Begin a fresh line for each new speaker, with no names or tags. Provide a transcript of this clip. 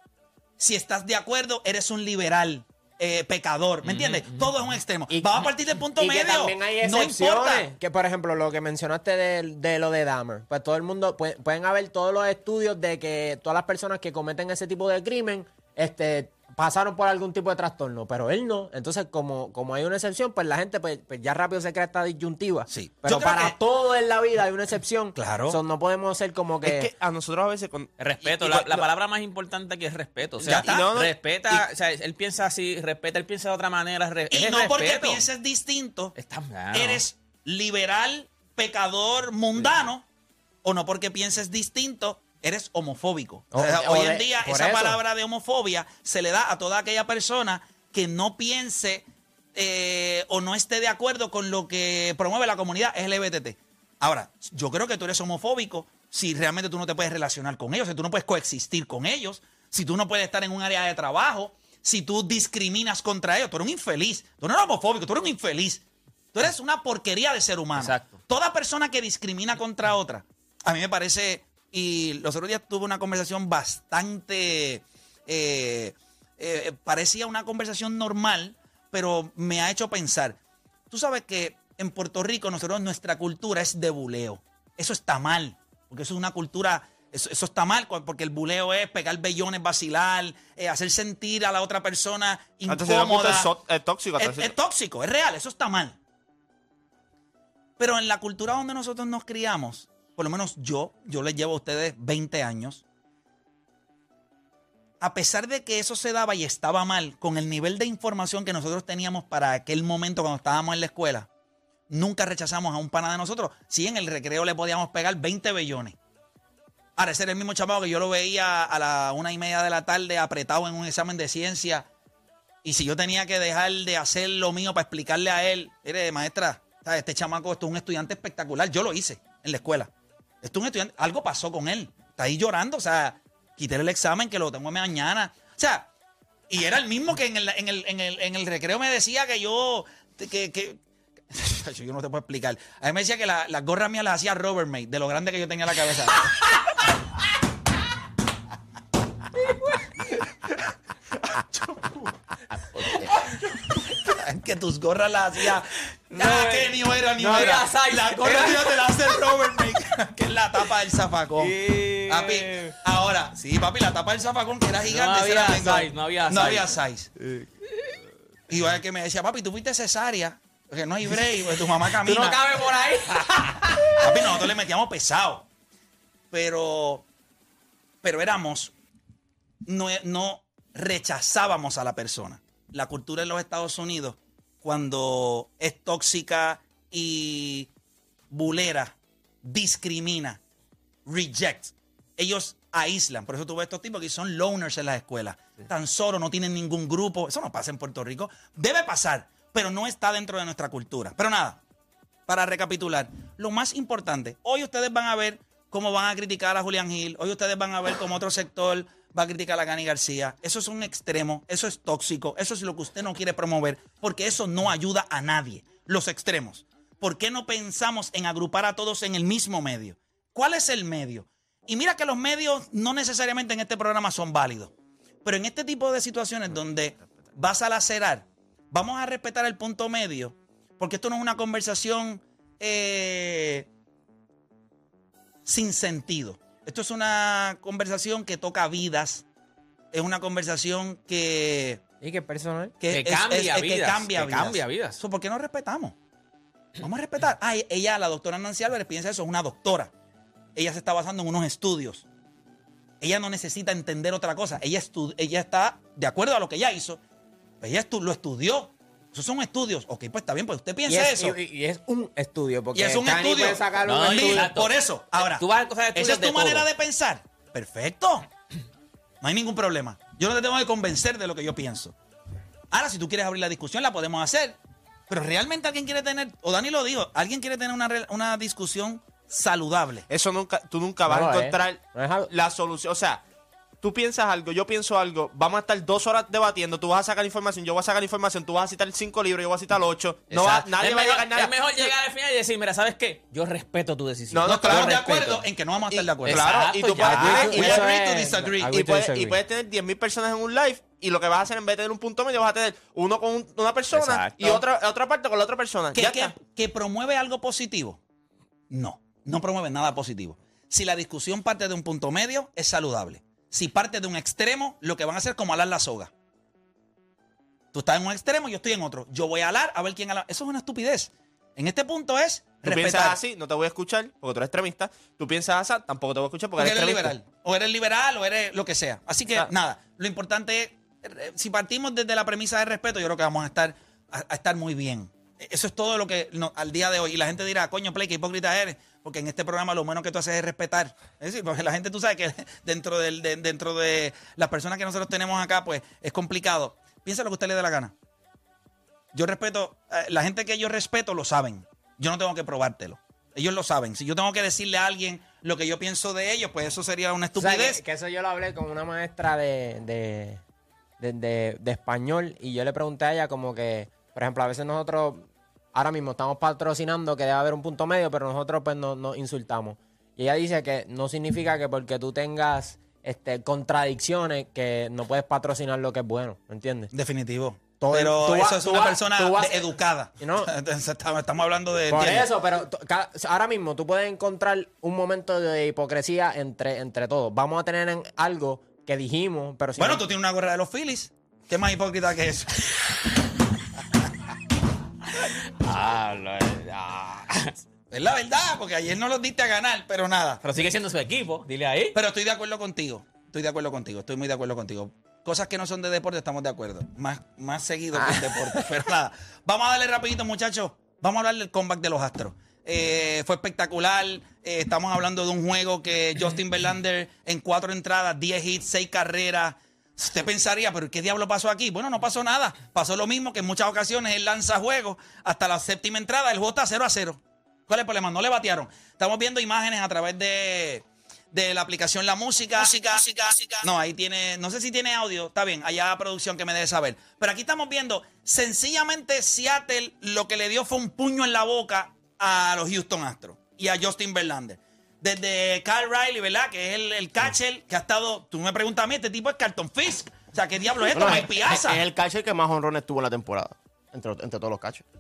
Si estás de acuerdo, eres un liberal, eh, pecador. ¿Me entiendes? Todo es un extremo.
Y-
Vamos a partir del punto
y
medio.
que también hay
no importa.
Que, por ejemplo, lo que mencionaste de, de lo de Dahmer. Pues todo el mundo, puede- pueden haber todos los estudios de que todas las personas que cometen ese tipo de crimen, este pasaron por algún tipo de trastorno, pero él no. Entonces, como, como hay una excepción, pues la gente pues, pues ya rápido se crea esta disyuntiva.
Sí.
Pero para
que-
todo en la vida hay una excepción.
Claro.
So, no podemos ser como que...
Es que a nosotros a veces con
Respeto,
y- y
la, palabra más importante aquí es respeto. O
Ya
sea,
está.
y
No, no,
respeta, o sea, él piensa así, respeta, él piensa de otra manera. re-
Y no porque pienses distinto,
Está claro.
eres liberal, pecador, mundano, o no porque pienses distinto, eres homofóbico.
O-
O sea,
o
hoy en día
por
esa
eso.
palabra de homofobia se le da a toda aquella persona que no piense eh, o no esté de acuerdo con lo que promueve la comunidad LGBT. Ahora, yo creo que tú eres homofóbico si realmente tú no te puedes relacionar con ellos, si tú no puedes coexistir con ellos, si tú no puedes estar en un área de trabajo, si tú discriminas contra ellos. Tú eres un infeliz. Tú no eres homofóbico, tú eres un infeliz. Tú eres una porquería de ser humano.
Exacto.
Toda persona que discrimina contra otra, a mí me parece, y los otros días tuve una conversación bastante, eh, eh, parecía una conversación normal, pero me ha hecho pensar. Tú sabes que en Puerto Rico nosotros nuestra cultura es de buleo. Eso está mal, porque eso es una cultura, eso, eso está mal, porque el buleo es pegar bellones, vacilar, eh, hacer sentir a la otra persona
punto
incómoda.
es, es tóxico.
Es, es tóxico, es real, eso está mal. Pero en la cultura donde nosotros nos criamos, por lo menos yo, yo les llevo a ustedes 20 años, a pesar de que eso se daba y estaba mal, con el nivel de información que nosotros teníamos para aquel momento cuando estábamos en la escuela, nunca rechazamos a un pana de nosotros. Sí, en el recreo le podíamos pegar 20 bellones. Ahora, ese era el mismo chamaco que yo lo veía a la una y media de la tarde apretado en un examen de ciencia y si yo tenía que dejar de hacer lo mío para explicarle a él, mire, maestra, este chamaco, es un estudiante espectacular. Yo lo hice en la escuela. Esto es un estudiante, algo pasó con él. Está ahí llorando, o sea, quité el examen que lo tengo mañana. O sea, y era el mismo que en el, en el, en el, en el recreo me decía que yo, que, que, yo no te puedo explicar. A mí me decía que la- las gorras mías las hacía Robert May, de lo grande que yo tenía la cabeza. que tus gorras las hacía. Ah, que ni era ni
no
era.
había size.
La gorra mía te la hace Robert May, que es la tapa del zafacón. Papi, ahora, sí, papi, la tapa del zafacón que era gigante. ese
había size, no había
No
size.
había size. El que me decía, papi, tú fuiste cesárea. Porque no hay break, porque tu mamá
Tú
camina.
no cabes por ahí.
Papi, nosotros le metíamos pesado. Pero, pero éramos, no, no rechazábamos a la persona. La cultura en los Estados Unidos, cuando es tóxica y bulera, discrimina, reject, ellos aíslan. Por eso tú ves estos tipos que son loners en las escuelas. Tan solo, no tienen ningún grupo. Eso no pasa en Puerto Rico. Debe pasar, pero no está dentro de nuestra cultura. Pero nada, para recapitular, lo más importante, hoy ustedes van a ver cómo van a criticar a Julián Gil, hoy ustedes van a ver cómo otro sector va a criticar a Gani García. Eso es un extremo, eso es tóxico, eso es lo que usted no quiere promover, porque eso no ayuda a nadie. Los extremos. ¿Por qué no pensamos en agrupar a todos en el mismo medio? ¿Cuál es el medio? Y mira que los medios no necesariamente en este programa son válidos, pero en este tipo de situaciones donde vas a lacerar, vamos a respetar el punto medio, porque esto no es una conversación eh, sin sentido. Esto es una conversación que toca vidas, es una conversación que,
¿Y qué personal?
Que
es-
cambia
es- es que
vidas,
cambia
que
vidas.
cambia vidas.
So, ¿Por qué no respetamos? Vamos a respetar. Ah, ella, la doctora Nancy Álvarez, piensa eso, es una doctora. Ella se está basando en unos estudios. Ella no necesita entender otra cosa. Ella, estu- ella está de acuerdo a lo que ella hizo. Ella estu- lo estudió. Esos son estudios. Ok, pues está bien, pues usted
Y
piensa
es,
eso.
y- y es un estudio, porque
Y es un estudio.
puede sacar un
No,
estudio.
exacto.
por eso. Ahora,
Tú vas a coger
esa es tu
de
manera
todo.
de pensar. Perfecto. No hay ningún problema. Yo no te tengo que convencer de lo que yo pienso. Ahora, si tú quieres abrir la discusión, la podemos hacer. Pero realmente alguien quiere tener, o Dani lo dijo, alguien quiere tener una, una discusión saludable.
Eso nunca, tú nunca vas
No
a encontrar
No algo-
la solución. O sea, tú piensas algo, yo pienso algo, vamos a estar dos horas debatiendo, tú vas a sacar información, yo voy a sacar información, tú vas a citar cinco libros, yo voy a citar ocho. No va, nadie
es
va a llegar a nada.
Es mejor llegar al final y decir, mira, ¿sabes qué? Yo respeto tu decisión.
No, no, claro,
estamos de acuerdo en que no vamos a estar de acuerdo.
Claro,
Exacto,
y tú puedes, y puedes tener 10.000 personas en un live y lo que vas a hacer en vez de tener un punto medio vas a tener uno con un- una persona
Exacto.
y otra, otra parte con la otra persona.
¿Que,
ya
que- promueve algo positivo? No, no promueve nada positivo. Si la discusión parte de un punto medio, es saludable. Si parte de un extremo, lo que van a hacer es como alar la soga. Tú estás en un extremo, yo estoy en otro. Yo voy a alar a ver quién ala. Eso es una estupidez. En este punto es
Tú piensas
respetar.
así, no te voy a escuchar porque tú eres extremista. Tú piensas así, tampoco te voy a escuchar porque,
Porque eres
extremista.
liberal. O eres liberal o eres lo que sea. Así que
Ah.
nada, lo importante es, si partimos desde la premisa de respeto, yo creo que vamos a estar, a, a estar muy bien. Eso es todo lo que no- al día de hoy. Y la gente dirá, coño, Play, qué hipócrita eres. porque en este programa lo bueno que tú haces es respetar. Es decir, porque la gente, tú sabes que dentro, del, de, dentro de las personas que nosotros tenemos acá, pues es complicado. Piensa lo que usted le dé la gana. Yo respeto, eh, la gente que yo respeto lo saben. Yo no tengo que probártelo. Ellos lo saben. Si yo tengo que decirle a alguien lo que yo pienso de ellos, pues eso sería una
O sea,
estupidez.
que, que eso yo lo hablé con una maestra de, de, de- de- de español y yo le pregunté a ella como que, por ejemplo, a veces nosotros ahora mismo estamos patrocinando que debe haber un punto medio, pero nosotros pues nos nos insultamos. Y ella dice que no significa que porque tú tengas este, contradicciones que no puedes patrocinar lo que es bueno, ¿me entiendes?
Definitivo.
Todo-
pero
tú
eso es una persona
vas-
educada. Entonces, estamos, hablando de.
Por
¿entiendes?
eso, pero ahora mismo tú puedes encontrar un momento de hipocresía entre, entre todos. Vamos a tener en algo que dijimos, pero si
Bueno,
no-
tú tienes una gorra de los Phillies. ¿Qué más hipócrita que eso?
Ah, lo- ah.
Es la verdad, porque ayer no los diste a ganar, pero nada.
Pero sigue siendo su equipo, dile ahí.
Pero estoy de acuerdo contigo. Estoy de acuerdo contigo. Estoy muy de acuerdo contigo. Cosas que no son de deporte, estamos de acuerdo. Más, más seguido que el deporte. Pero nada. Vamos a darle rapidito, muchachos. Vamos a hablar del comeback de los Astros. Eh, fue espectacular. Eh, estamos hablando de un juego que Justin Verlander en cuatro entradas, 10 hits, 6 carreras. Usted pensaría, pero ¿qué diablo pasó aquí? Bueno, no pasó nada. Pasó lo mismo que en muchas ocasiones él lanza juegos hasta la séptima entrada, el juego está 0 a 0. ¿Cuál es el problema? No le batearon. Estamos viendo imágenes a través de, de la aplicación La Música. Música, No, ahí tiene, no sé si tiene audio, está bien, allá producción que me debe saber. Pero aquí estamos viendo, sencillamente Seattle lo que le dio fue un puño en la boca a los Houston Astros y a Justin Verlander. Desde Kyle Riley, ¿verdad? Que es el, el catcher que ha estado, tú me preguntas a mí, este tipo es Carlton Fisk. O sea, ¿qué diablo es esto? Mike
es,
Piazza.
es el catcher que más honrones tuvo en la temporada. Entre, entre todos los catchers.